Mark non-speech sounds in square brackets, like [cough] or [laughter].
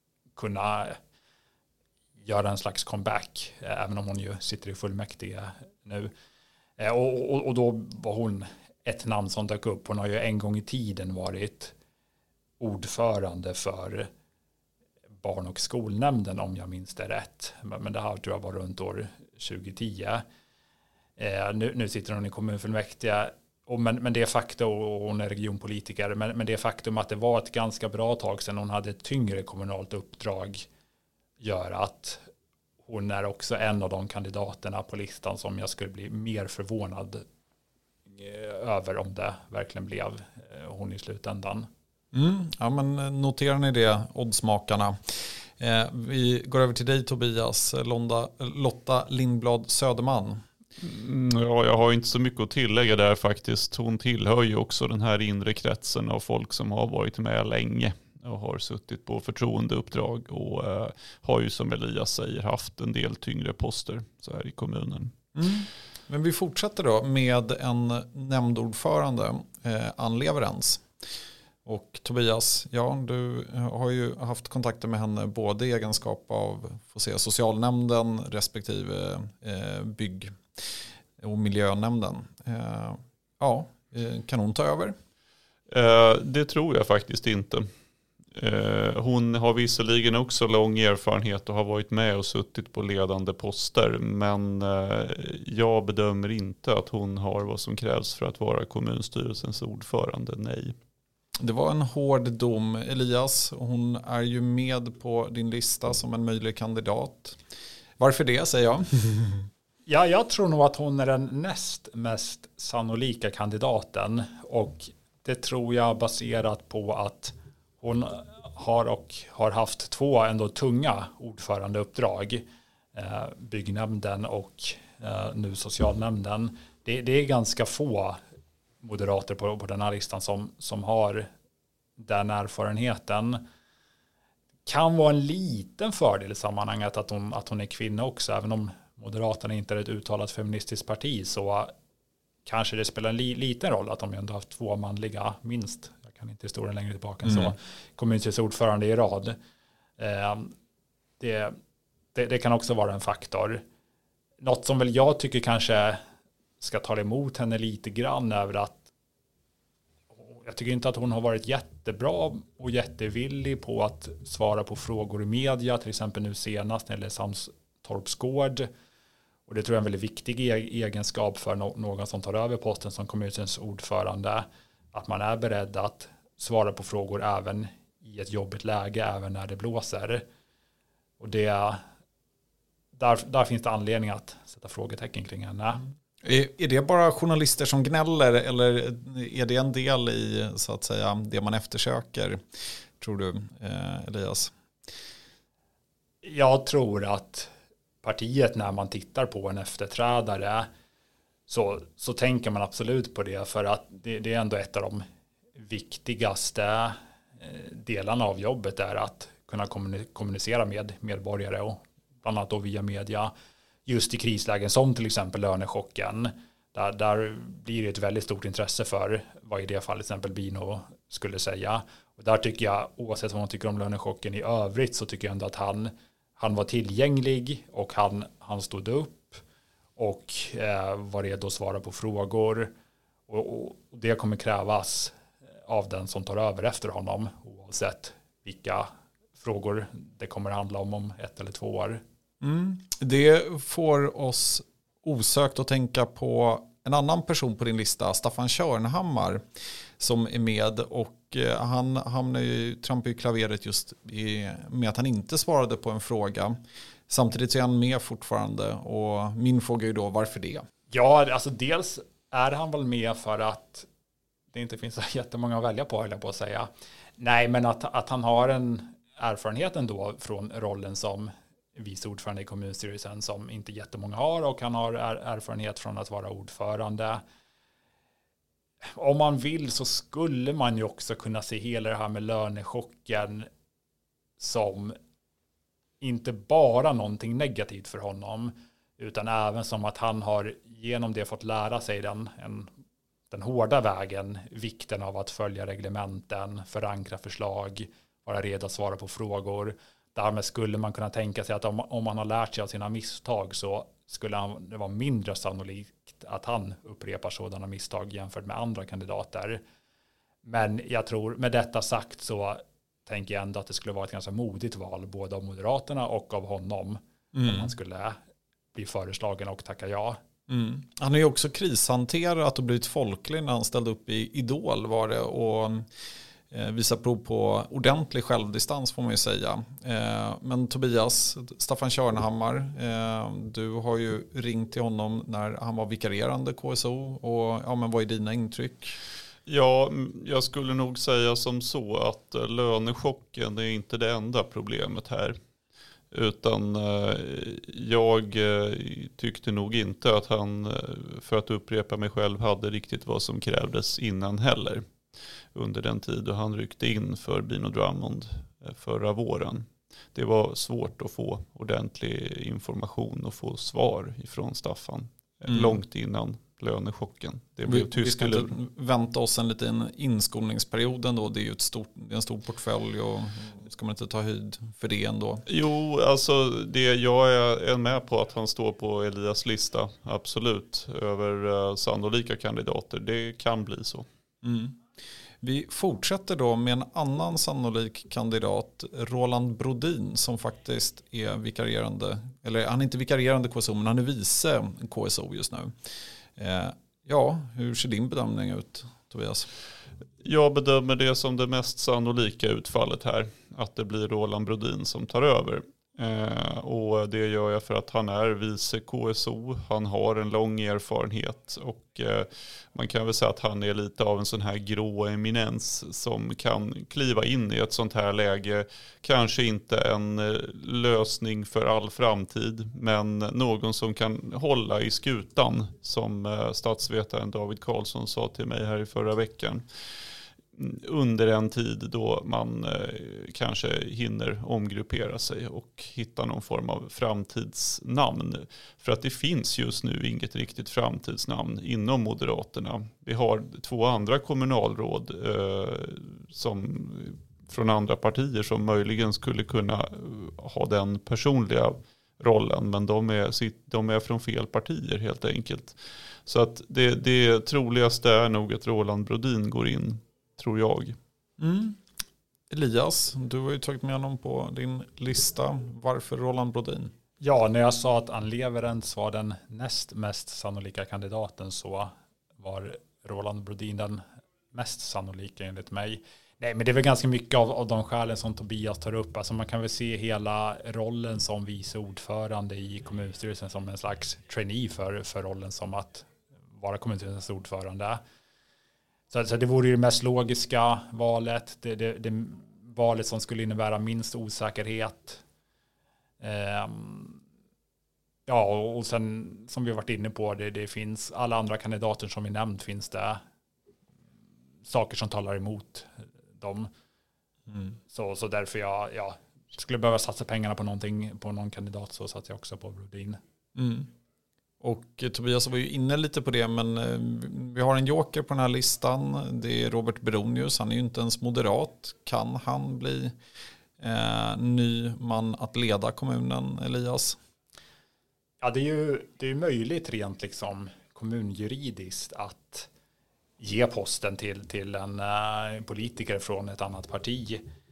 kunna göra en slags comeback, eh, även om hon ju sitter i fullmäktige nu. Eh, och, och, och, då var hon ett namn som dök upp. Hon har ju en gång i tiden varit ordförande för barn och skolnämnden om jag minns det rätt. Men det här tror jag var runt år 2010. Eh, nu, nu sitter hon i kommunfullmäktige och men, men det faktum, och hon är regionpolitiker, men, men det faktum att det var ett ganska bra tag sedan hon hade ett tyngre kommunalt uppdrag gör att hon är också en av de kandidaterna på listan som jag skulle bli mer förvånad eh, över om det verkligen blev eh, hon i slutändan. Mm, ja, men eh, noterar ni det, oddsmakarna? Eh, vi går över till dig Tobias, Londa, Lotta Lindblad Söderman. Mm, ja, jag har inte så mycket att tillägga där faktiskt. Hon tillhör ju också den här inre kretsen av folk som har varit med länge och har suttit på förtroendeuppdrag och eh, har ju som Elias säger haft en del tyngre poster så här i kommunen. Mm. Men vi fortsätter då med en nämndordförande, eh, Ann Leverens. Och Tobias, ja, du har ju haft kontakter med henne både i egenskap av får se, socialnämnden respektive eh, bygg och miljönämnden. Eh, ja, eh, kan hon ta över? Eh, det tror jag faktiskt inte. Eh, hon har visserligen också lång erfarenhet och har varit med och suttit på ledande poster. Men eh, jag bedömer inte att hon har vad som krävs för att vara kommunstyrelsens ordförande. Nej. Det var en hård dom. Elias, hon är ju med på din lista som en möjlig kandidat. Varför det säger jag? [laughs] Ja, jag tror nog att hon är den näst mest sannolika kandidaten. Och det tror jag baserat på att hon har och har haft två ändå tunga ordförandeuppdrag. Eh, byggnämnden och eh, nu socialnämnden. Det, det, är ganska få moderater på, på den här listan som, som har den erfarenheten. Kan vara en liten fördel i sammanhanget att hon, att hon är kvinna också, även om Moderaterna inte är ett uttalat feministiskt parti så kanske det spelar en li, liten roll att de ändå haft två manliga, minst, kan inte historien längre tillbaka än mm. så, kommunstyrelsens ordförande i rad. Eh, det, det, det, kan också vara en faktor. Något som väl jag tycker kanske ska ta emot henne lite grann över att jag tycker inte att hon har varit jättebra och jättevillig på att svara på frågor i media, till exempel nu senast när det gäller Samstorps gård. Och det tror jag är en väldigt viktig e- egenskap för någon som tar över posten som kommunens ordförande. Att man är beredd att svara på frågor även i ett jobbigt läge, även när det blåser. Och det, där, där finns det anledning att sätta frågetecken kring henne. Är, det bara journalister som gnäller eller är det en del i så att säga det man eftersöker, tror du, eh, Elias? Jag tror att partiet när man tittar på en efterträdare så, så tänker man absolut på det för att det, det är ändå ett av de viktigaste eh, delarna av jobbet är att kunna kommunicera med medborgare och bland annat då via media just i krislägen som till exempel lönechocken. Där, där blir det ett väldigt stort intresse för vad i det fallet till exempel Bino skulle säga. Och där tycker jag, oavsett vad man tycker om lönechocken i övrigt, så tycker jag ändå att han han var tillgänglig och han, han stod upp och eh, var redo att svara på frågor. Och, och, det kommer krävas av den som tar över efter honom oavsett vilka frågor det kommer handla om om ett eller två år. Mm. Det får oss osökt att tänka på en annan person på din lista, Staffan Körnhammar, som är med och eh, han hamnar ju, trampar ju klaveret just i, med att han inte svarade på en fråga. Samtidigt så är han med fortfarande och min fråga är då varför det? Ja, alltså dels är han väl med för att det inte finns så [laughs] jättemånga att välja på, höll jag på att säga. Nej, men att, att han har en erfarenhet ändå från rollen som vice ordförande i kommunstyrelsen som inte jättemånga har och han har erfarenhet från att vara ordförande. Om man vill så skulle man ju också kunna se hela det här med lönechocken som inte bara någonting negativt för honom utan även som att han har genom det fått lära sig den, en, den hårda vägen, vikten av att följa reglementen, förankra förslag, vara redo att svara på frågor Därmed skulle man kunna tänka sig att om, om man har lärt sig av sina misstag så skulle han, det vara mindre sannolikt att han upprepar sådana misstag jämfört med andra kandidater. Men jag tror med detta sagt så tänker jag ändå att det skulle vara ett ganska modigt val både av Moderaterna och av honom mm. om han skulle bli föreslagen och tacka ja. Mm. Han har ju också krishanterat och blivit folklig när han ställde upp i Idol var det och Eh, visar prov på ordentlig självdistans får man ju säga. Eh, men Tobias, Staffan Körnhammar, eh, du har ju ringt till honom när han var vikarierande KSO. Och, ja, men vad är dina intryck? Ja, jag skulle nog säga som så att lönechocken är inte det enda problemet här. Utan jag tyckte nog inte att han, för att upprepa mig själv, hade riktigt vad som krävdes innan heller under den tid då han ryckte in för Bino Drummond eh, förra våren. Det var svårt att få ordentlig information och få svar ifrån Staffan eh, mm. långt innan lönechocken. Det blev vi, tysk vi inte vänta oss en liten inskolningsperiod ändå. Det är ju ett stort, det är en stor portfölj och ska man inte ta höjd för det ändå? Jo, alltså det jag är med på att han står på Elias lista, absolut, över uh, sannolika kandidater. Det kan bli så. Mm. Vi fortsätter då med en annan sannolik kandidat, Roland Brodin, som faktiskt är vikarierande, eller han är inte vikarierande KSO, men han är vice KSO just nu. Eh, ja, hur ser din bedömning ut, Tobias? Jag bedömer det som det mest sannolika utfallet här, att det blir Roland Brodin som tar över. Eh, och det gör jag för att han är vice KSO, han har en lång erfarenhet och eh, man kan väl säga att han är lite av en sån här grå eminens som kan kliva in i ett sånt här läge. Kanske inte en eh, lösning för all framtid, men någon som kan hålla i skutan som eh, statsvetaren David Karlsson sa till mig här i förra veckan under en tid då man eh, kanske hinner omgruppera sig och hitta någon form av framtidsnamn. För att det finns just nu inget riktigt framtidsnamn inom Moderaterna. Vi har två andra kommunalråd eh, som, från andra partier som möjligen skulle kunna eh, ha den personliga rollen. Men de är, de är från fel partier helt enkelt. Så att det, det troligaste är nog att Roland Brodin går in tror jag. Mm. Elias, du har ju tagit med honom på din lista. Varför Roland Brodin? Ja, när jag sa att Ann Leverentz var den näst mest sannolika kandidaten så var Roland Brodin den mest sannolika enligt mig. Nej, men det är väl ganska mycket av, av de skälen som Tobias tar upp. Alltså man kan väl se hela rollen som vice ordförande i kommunstyrelsen som en slags trainee för, för rollen som att vara kommunstyrelsens ordförande. Så, så det vore ju det mest logiska valet. Det, det, det valet som skulle innebära minst osäkerhet. Um, ja, och sen som vi har varit inne på, det, det finns alla andra kandidater som vi nämnt finns det saker som talar emot dem. Mm. Så, så därför jag ja, skulle behöva satsa pengarna på någonting, på någon kandidat så satt jag också på Brodin. Mm. Och eh, Tobias var ju inne lite på det, men eh, vi har en joker på den här listan. Det är Robert Beronius. Han är ju inte ens moderat. Kan han bli eh, ny man att leda kommunen, Elias? Ja, det är ju det är möjligt rent liksom kommunjuridiskt att ge posten till, till en uh, politiker från ett annat parti